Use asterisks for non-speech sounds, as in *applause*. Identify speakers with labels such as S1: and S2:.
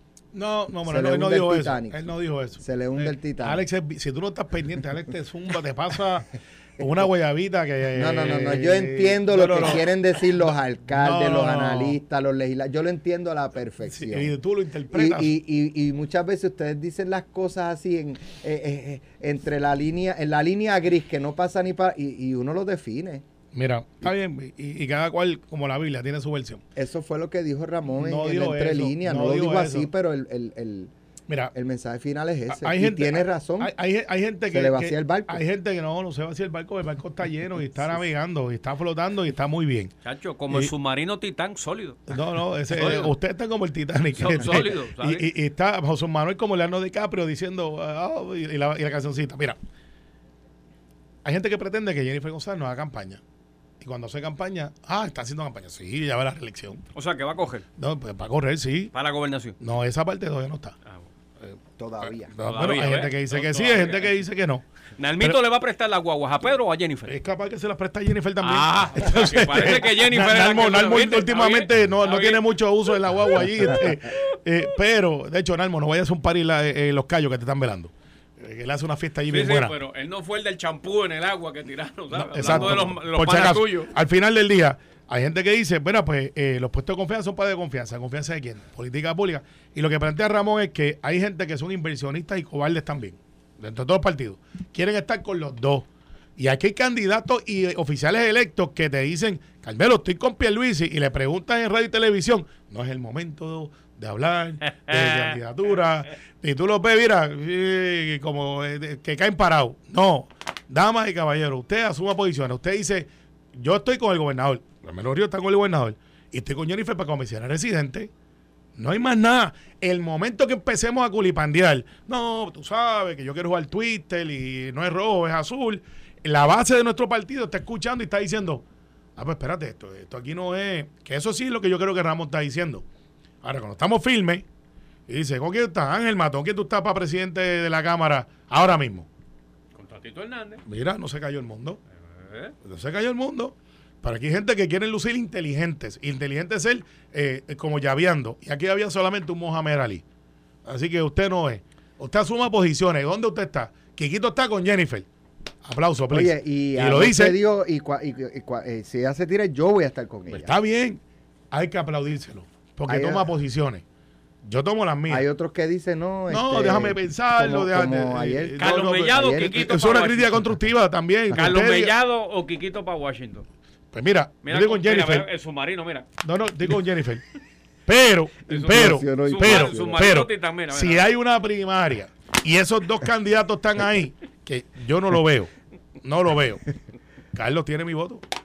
S1: No, no, bueno, él, no dijo eso.
S2: Titanic.
S1: Él no dijo eso.
S2: Se le hunde
S1: Eh,
S2: el Titanic.
S1: Alex, vi- si tú no estás pendiente, Alex te zumba, te pasa *laughs* una guayabita que... *laughs*
S2: No, no, no, no. Yo
S1: eh,
S2: entiendo
S1: no,
S2: lo
S1: no,
S2: que
S1: no.
S2: quieren decir los *laughs* alcaldes, los analistas, los legisladores. Yo lo entiendo a la
S1: Sí,
S2: perfección.
S1: y tú lo interpretas.
S2: y- y- y muchas veces ustedes dicen las cosas así en, eh, eh, entre la línea, en la línea gris que no pasa ni para y, y uno lo define.
S1: Mira, está bien, y, y cada cual, como la Biblia, tiene su versión.
S2: Eso fue lo que dijo Ramón en, en entre líneas.
S1: no
S2: lo
S1: dijo
S2: dijo
S1: eso.
S2: así, pero el, el- el-
S1: Mira,
S2: el mensaje final es ese.
S1: hay
S2: y
S1: gente,
S2: tiene razón.
S1: Hay, hay, hay gente que
S2: Se le vacía
S1: que-
S2: el barco.
S1: Hay gente que no, no se vacía el barco, el barco está lleno y está navegando y está flotando y está muy bien.
S3: chacho, como el submarino Titán sólido.
S1: No, no, ese, *laughs*
S3: Sólido.
S1: usted está como el Titanic.
S3: Son sólidos, ¿sabes?
S1: y, y- y está José Manuel como Leonardo DiCaprio diciendo, ah, y, y la, y la cancioncita. Mira, hay gente que pretende que Jennifer González no haga campaña. Y cuando hace campaña, ah, está haciendo campaña. Sí, ya va la reelección.
S3: O sea, que va a coger
S1: No, pues para correr, sí.
S3: para la gobernación.
S1: No, esa parte todavía no está.
S3: Ah, bueno.
S2: Todavía.
S1: No,
S3: Todavía,
S1: bueno, hay gente que dice
S3: No,
S1: que sí, hay gente que dice que no.
S3: Nalmito
S1: Pero-
S3: le va a prestar las guaguas a Pedro o a Jennifer.
S1: Es capaz que se las presta Jennifer también.
S3: Ah, *laughs* que parece que Jennifer
S1: Nalmo, Nalmo últimamente no, no tiene mucho uso en la guagua allí. este, *laughs* eh, pero, de hecho, Nalmo, no vayas a un par en los callos que te están velando. Eh, que él hace una fiesta allí
S3: Sí,
S1: bien
S3: sí,
S1: buena.
S3: pero él no fue el del champú en el agua que tiraron, ¿sabes?
S1: No,
S3: Hablando
S1: exacto.
S3: de los, los
S1: Por si
S3: panas
S1: acaso,
S3: tuyos.
S1: Al final del día, hay gente que dice, bueno, pues eh, los puestos de confianza son para de confianza. ¿Confianza de quién? Política pública. Y lo que plantea Ramón es que hay gente que son inversionistas y cobardes también. dentro de todos los partidos, quieren estar con los dos. Y aquí hay candidatos y oficiales electos que te dicen, Carmelo, estoy con Pierluisi, y le preguntan en radio y televisión, no es el momento de hablar de *laughs* candidatura. Y tú lo ves, mira, eh, como eh, que caen parados. No, damas y caballeros, usted asuma posiciones. Usted dice, yo estoy con el gobernador, Carmelo Río está con el gobernador, y estoy con Jennifer para comisionar residente. No hay más nada. El momento que empecemos a culipandear, no, tú sabes que yo quiero jugar Twitter y no es rojo, es azul. La base de nuestro partido está escuchando y está diciendo, ah, pues espérate, esto, esto aquí no es. Que eso sí es lo que yo creo que Ramos está diciendo. Ahora, cuando estamos firmes, y dice, ¿con quién estás? Ángel Matón, ¿quién tú estás para presidente de la Cámara ahora mismo?
S3: Con Tatito Hernández.
S1: Mira, no se cayó el mundo.
S3: Eh,
S1: No se cayó el mundo. Pero aquí hay gente que quiere lucir inteligentes. Inteligente es ser eh, como llaveando. Y aquí había solamente un Mohamed Ali. Así que usted no es. Usted asuma posiciones. ¿Dónde usted está? Quiquito está con Jennifer. Aplauso, please.
S2: Oye, y,
S1: lo dice.
S2: digo, y, cua- y- y cua- eh, si ella se tira, yo voy a estar con ella.
S1: Está bien. Hay que aplaudírselo. Porque
S2: Hay-
S1: toma posiciones. Yo tomo las mías.
S2: Hay otros que dicen, no.
S1: no,
S2: este,
S1: déjame pensarlo.
S2: como-
S1: déjame-
S2: como
S1: eh,
S2: ayer,
S1: eh,
S3: Carlos
S1: no, no,
S3: Mellado,
S2: ayer-
S3: Quiquito
S1: Es una crítica constructiva también.
S3: Carlos Mellado o Quiquito para Washington.
S1: Pues mira,
S3: Mira,
S1: yo digo con Jennifer.
S3: mira, el submarino, mira.
S1: No, no, digo con Jennifer. Pero, *laughs* pero, pero, pero,
S3: mira,
S1: si hay una primaria y esos dos candidatos están ahí, que yo no lo veo, no lo veo. Carlos tiene mi voto.